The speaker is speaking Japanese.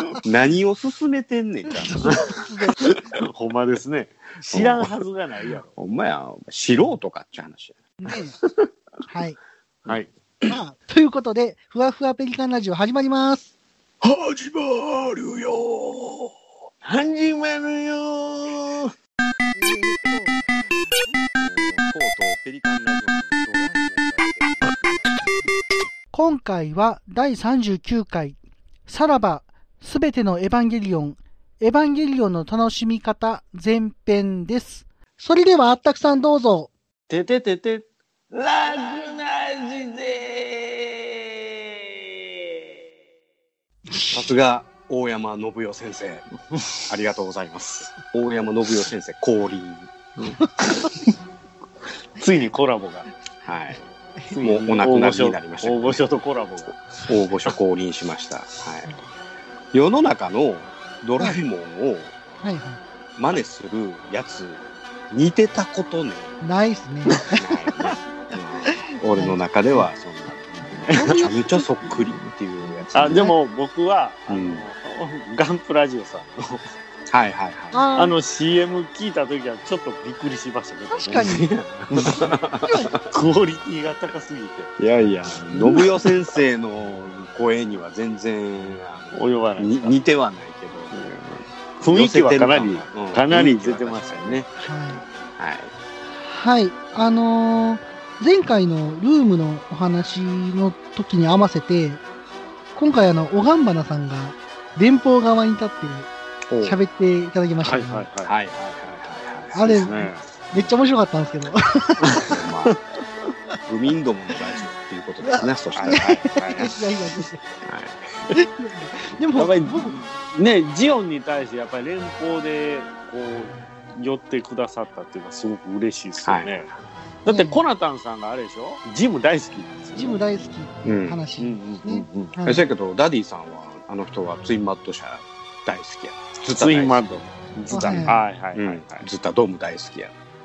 何を勧めてんねんか。ほんまですね。知らんはずがないやろ。ほんまや、素人かって話や。ねはい。はい。まあ、ということで、ふわふわペリカンラジオ始まり ます。始まるよ始めるよとうとうペリカンラジ今回は第39回、さらば、すべてのエヴァンゲリオン、エヴァンゲリオンの楽しみ方前編です。それでは、あったくさんどうぞ。てててて、楽な字でさすが、大山信代先生。ありがとうございます。大山信代先生、降臨。ーついにコラボが。はい。ついもうお亡くなりになりましたけど大御所とコラボが。応募所降臨しました。はい。世の中のドラえもんをはいは真似するやつ、似てたことね。い。ないっすね。うん俺の中では、そんな。めちゃめちゃそっくりっていうやつ、あ、でも僕は、あのうんガンプラジオさんのはいはいはあ あの、の CM 聞いた時はちょっとびっくりしましたけど、確かに。クオリティが高すぎてい。いやいや、信代先生の声には全然あ及ばなのいに似てはないけど、雰囲気はかなり寄せてる感がかなり出てましたよね。ははい。い。はい。あのー前回のルームのお話の時に合わせて、今回あの、おがんばなさんが、電報側に立って喋っていただきましたはね、いはいははいはいはいはいはい。あれい。ねめっちゃ面白かったんですけ ど。 まあ、不民どもの大事っていうことですね、そしたら。はいはいはいいやいやいやでやっも、ぱり僕、ねジオンに対してやっぱり連邦でこう寄ってくださったっていうのはすごく嬉しいですよね、はいだってコナタンさんがあれでしょジム大好きなんですよねジム大好きうん話。うんううんんうんはいそやけど、ダディさんは、あの人はツインマット社大好きや。ツインマッッドズタタ、うはいねんはいはいはい、ズタドーム大好きや。